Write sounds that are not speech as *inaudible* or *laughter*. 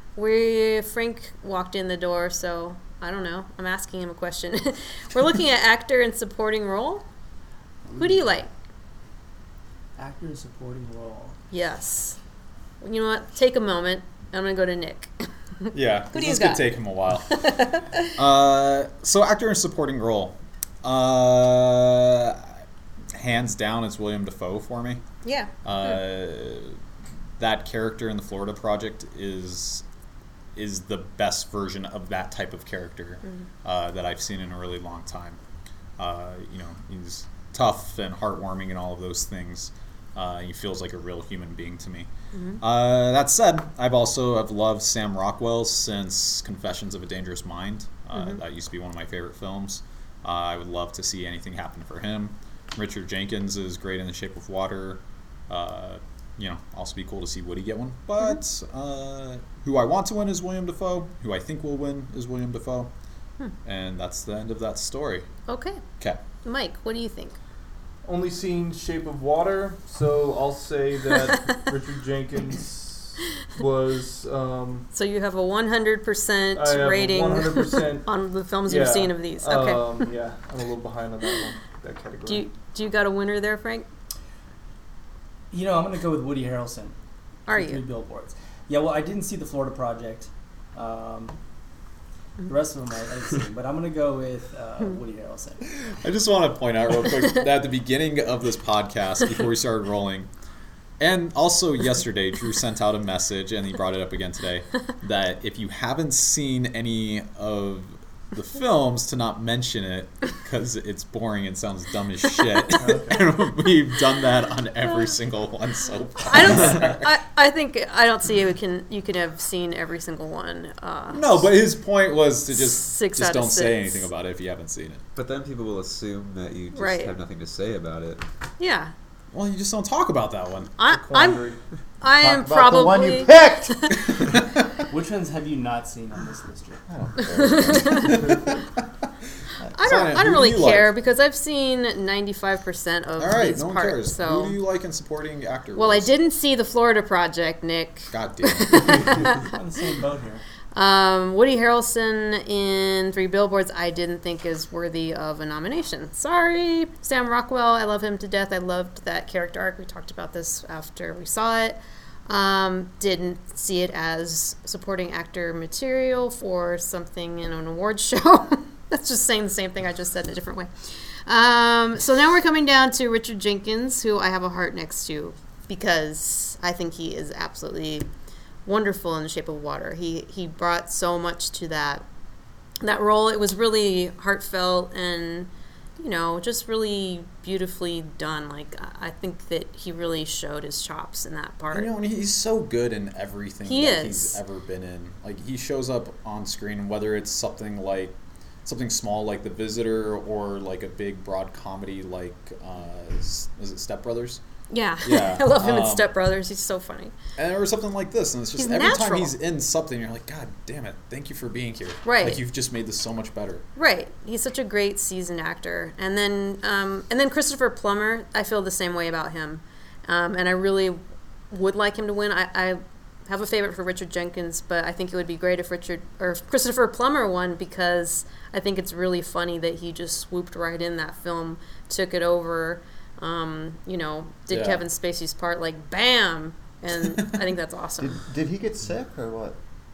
We Frank walked in the door, so I don't know. I'm asking him a question. *laughs* We're looking at actor and supporting role. Who do you like? Actor in supporting role. Yes. You know what? Take a moment. I'm gonna go to *laughs* Nick. Yeah, 'cause do you this got? could take him a while. uh, so, actor in supporting role. Uh, hands down, it's William Defoe for me. *laughs* yeah. Uh, that character in the Florida Project is is the best version of that type of character uh, that I've seen in a really long time. Uh, you know, he's tough and heartwarming and all of those things. Uh, he feels like a real human being to me. Uh, that said, I've also I've loved Sam Rockwell since Confessions of a Dangerous Mind. Uh, That used to be one of my favorite films. Uh, I would love to see anything happen for him. Richard Jenkins is great in The Shape of Water. Uh, you know, also be cool to see Woody get one. But uh, who I want to win is William Defoe. Who I think will win is William Defoe. And that's the end of that story. Okay, Okay. Mike, what do you think? Only seen Shape of Water, so I'll say that Richard Jenkins was. Um, So you have a 100% I have rating 100%. *laughs* on the films yeah, you've seen of these. Okay. Um, yeah, I'm a little behind on that one, that category. do you do you got a winner there, Frank? You know, I'm gonna go with Woody Harrelson. Are for Three you? billboards. Yeah, well, I didn't see the Florida Project. Um, Mm-hmm. the rest of them I, I've seen, but I'm gonna go with uh, Hmm. Woody Harrelson. I just want to point out real quick that at the beginning of this podcast, before we started rolling, and also yesterday, Drew sent out a message, and he brought it up again today, that if you haven't seen any of the films, to not mention it because it's boring and sounds dumb as *laughs* shit. and we've done that on every single one so far. Uh, I don't. s- I, I think I don't see you can you can have seen every single one. Uh, *laughs* No, but his point was to just Six just out of don't say six. anything about it if you haven't seen it. But then people will assume that you just Right. have nothing to say about it. Yeah, Well, you just don't talk about that one. I, I'm. Quandary. I am Talk about probably. the one you picked. Which ones have you not seen on this list? Drew? *laughs* I don't. Zion, I don't who do really you like? care because I've seen ninety five percent of All right, these no one parts. cares. Uh, So. Who do you like in supporting actor? well, I roles? didn't see the Florida Project, Nick. God damn. it. *laughs* We're on the same boat here. Um, Woody Harrelson in Three Billboards, I didn't think is worthy of a nomination. Sorry, Sam Rockwell. I love him to death. I loved that character arc. We talked about this after we saw it. Um, didn't see it as supporting actor material for something in an award *laughs* show. That's just saying the same thing I just said in a different way. Um, so now we're coming down to Richard Jenkins, who I have a heart next to because I think he is absolutely wonderful in the shape of water he he brought so much to that that role it was really heartfelt and you know just really beautifully done like I- i think that he really showed his chops in that part You know, and he's so good in everything He that is. he's ever been in. Like he shows up on screen, whether it's something like something small like The Visitor or like a big broad comedy like uh, is is it Step Brothers? yeah, Yeah, *laughs* i love him in um, step brothers he's so funny And, Eh, or something like this, and it's just He's every natural. time he's in something, you're like, God damn it! Thank you for being here. Right. Like you've just made this so much better. *laughs* right he's such a great seasoned actor and then um, and then christopher plummer i feel the same way about him um, and i really would like him to win I, I have a favorite for richard jenkins but i think it would be great if richard or if christopher plummer won because i think it's really funny that he just swooped right in that film took it over um, you know did Yeah. kevin spacey's part like bam and i think that's awesome Did, *laughs* did he get sick or what?